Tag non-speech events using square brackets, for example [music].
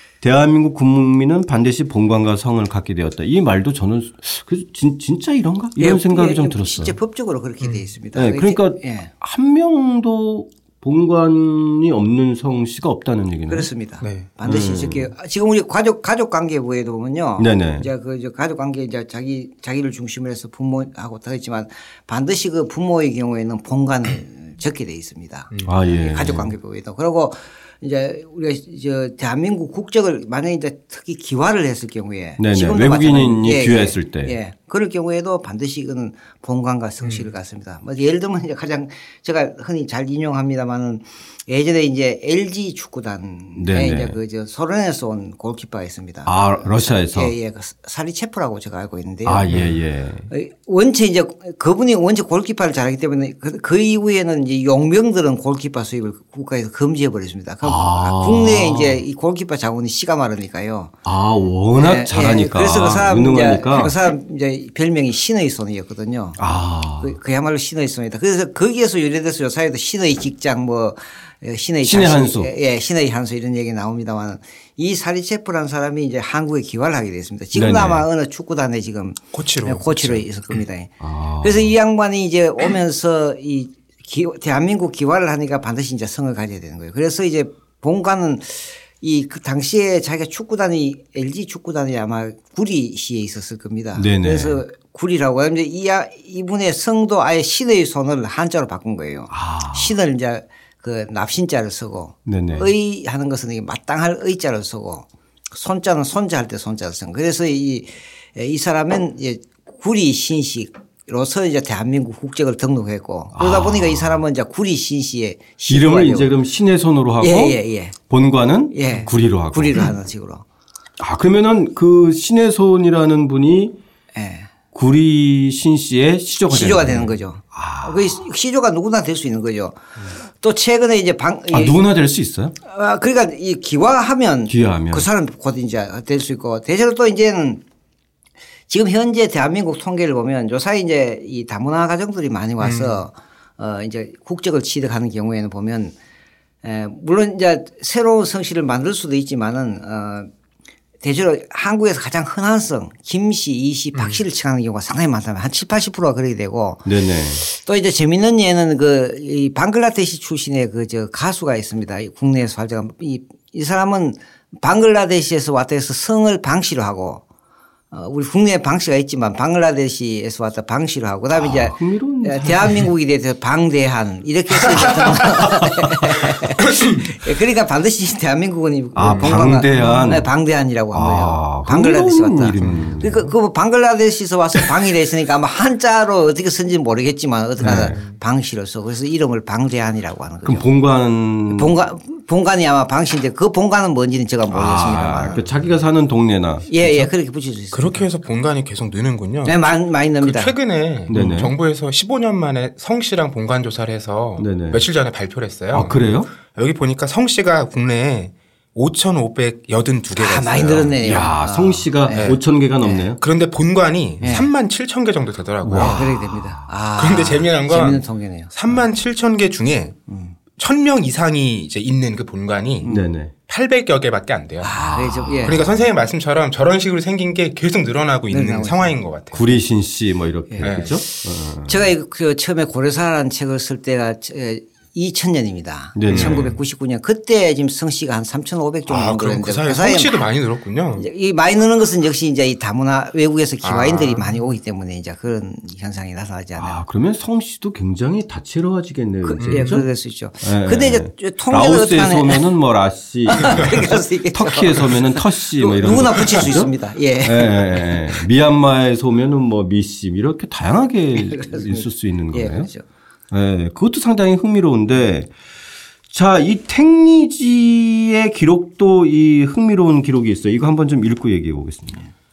대한민국 국민은 반드시 본관과 성을 갖게 되었다. 이 말도 저는 그 진, 진짜 이런가 이런 예, 생각이 예, 좀 예, 들었어요. 실제 법적으로 그렇게 돼 있습니다. 네, 그러니까 예, 한 명도 본관이 없는 성씨가 없다는 얘기네요. 그렇습니다. 네. 반드시 이렇게 지금 우리 가족 가족 관계부에도 보면요. 음. 네네. 이제 그 이제 가족 관계 이제 자기 자기를 중심으로 해서 부모하고 다 있지만 반드시 그 부모의 경우에는 본관을 적게 돼 있습니다. 아 예. 가족 관계부에도 그리고 이제 우리가 저 대한민국 국적을 만약에 이제 특히 기화를 했을 경우에 외국인이 예, 귀화했을 예, 때. 예. 그럴 경우에도 반드시 이거는 본관과 성씨를 갖습니다. 뭐 예를 들면 이제 가장 제가 흔히 잘 인용합니다만은 예전에 이제 LG 축구단에 네네. 이제 그저 소련에서 온 골키퍼가 있습니다. 아 러시아에서. 예, 예. 그 사리체프라고 제가 알고 있는데요. 아예 예. 어, 원체 이제 그분이 원체 골키퍼를 잘하기 때문에 그, 그 이후에는 이제 용병들은 골키퍼 수입을 국가에서 금지해 버렸습니다. 그럼 아. 국내에 이제 이 골키퍼 자원이 씨가 마르니까요. 아 워낙 예, 예. 잘하니까. 그래서 그 사람 이제 유능하니까. 그 사람 이제 별명이 신의 손이었거든요. 아 그, 그야말로 신의 손이다. 그래서 거기에서 유래돼서 요사이도 신의 직장 뭐 예, 신의 신의 한수. 예, 예, 신의 한수 이런 얘기 나옵니다만 이 사리체프라는 사람이 이제 한국에 귀화를 하게 됐습니다. 지금. 아마 어느 축구단에 지금 코치로. 예, 코치로 있을 겁니다. 아. 그래서 이 양반이 이제 오면서 이 기, 대한민국 기화를 하니까 반드시 이제 성을 가져야 되는 거예요. 그래서 이제 본관은 이 그 당시에 자기가 축구단이 LG 축구단이 아마 구리시에 있었을 겁니다. 네네. 그래서 구리라고 하는데 이 아- 이분의 성도 아예 신의 손을 한자로 바꾼 거예요. 아. 신을 이제 그 납신자를 쓰고 네네. 의 하는 것은 이게 마땅할 의자를 쓰고 손자는 손자 할 때 손자를 쓴. 그래서 이, 이 사람은 구리 신식 로서 이제 대한민국 국적을 등록했고 그러다 보니까 이 사람은 이제 구리 신시의 아. 이름을 이제 그럼 신의 손으로 하고 예, 예, 예. 본관은 예. 구리로 하고. 구리로 하는 식으로. 아 그러면은 그 신의 손이라는 분이 예. 구리 신 씨의 시조가, 시조가 되는 되는 거죠. 그 시조가 누구나 될 수 있는 거죠. 또 최근에 이제 방아 이- 누구나 될 수 있어요? 아, 그러니까 이 기화하면 기화하면. 그 사람 곧 이제 될 수 있고 대체로 또 이제는 지금 현재 대한민국 통계를 보면 요사이 이제 이 다문화 가정들이 많이 와서 어 이제 국적을 취득하는 경우에는 보면 에 물론 이제 새로운 성씨를 만들 수도 있지만은 어 대체로 한국에서 가장 흔한 성 김씨, 이씨, 박씨를 칭하는 경우가 상당히 많다면 한 7, 80%가 그렇게 되고 네네. 또 이제 재밌는 예는 그 이 방글라데시 출신의 그 저 가수가 있습니다. 이 국내에서 활동한 이, 이 사람은 방글라데시에서 왔다 해서 성을 방씨로 하고 어, 우리 국내에 방씨가 있지만 방글라데시에서 왔다 방씨로 하고 그다음에 이제 흥미로운 예, 대한민국이 돼서 방대한 이렇게 이제 [laughs] 그러니까 반드시 대한민국은 아, 방대한. 네, 방대한이라고 한 아, 거예요. 방글라데시 흥미로운 왔다. 그러니까 그 방글라데시에서 와서 방이래 있으니까 아마 한자로 어떻게 쓴지 는 모르겠지만 어떻게 방시로 써. 그래서 이름을 방대한이라고 하는 네. 그럼. 본관 본관 본관이 아마 방시인데 그 본관은 뭔지는 제가 아, 모르겠습니다만. 그 자기가 사는 동네나 예, 예, 그렇게 붙일 수 있어요. 그렇게 해서 본관이 계속 느는군요. 네, 많이, 많이 그 납니다. 최근에 네네. 정부에서 15년 만에 성씨랑 본관 조사를 해서 네네. 며칠 전에 발표를 했어요. 아 그래요? 여기 보니까 성씨가 국내에 5,582개가 아, 있어요. 많이 늘었네요. 야 아, 성씨가 네. 5천 개가 넘네요. 그런데 본관이 3만 7천 개 정도 되더라고요. 네, 그렇게 됩니다. 아, 그런데 재미난 건 재밌는 통계네요. 3만 7천 개 중에 음. 1,000명 이상이 이제 있는 그 본관이 네네. 800여 개밖에 안 돼요. 아, 그래서 예. 그러니까 선생님 말씀처럼 저런 식으로 생긴 게 계속 늘어나고 있는 늘어나고 상황인 것 같아요. 구리신 씨 뭐 이렇게 네. 그죠? 어. 제가 이거 그 처음에 고려사라는 책을 쓸 때가 2000년입니다. 네네. 1999년 그때 지금 성씨가 한 3,500 정도 아, 그럼 늘었는데 그 성씨도 많이 늘었군요. 이 많이 느는 것은 역시 이제 이 다문화 외국에서 기화인들이 아. 많이 오기 때문에 이제 그런 현상이 나타나지 않아요. 아 그러면 성씨도 굉장히 다채로워지겠네요. 그? 예, 그럴 수 있죠. 예, 근데 예. 이제 하냐. 서면은 뭐 라씨, 그래서 이게 터키에 서면은 터씨 뭐 이런 누구나 거. 붙일 수? 있습니다. 예. 예, 예, 예. 미얀마에 서면은 뭐 미씨 이렇게 다양하게 [laughs] 있을 수 있는 예, 거예요. 그렇죠. 예, 그것도 상당히 흥미로운데 자, 이 탱리지의 기록도 이 흥미로운 기록이 있어요. 이거 한번 좀 읽고 얘기해 보겠습니다.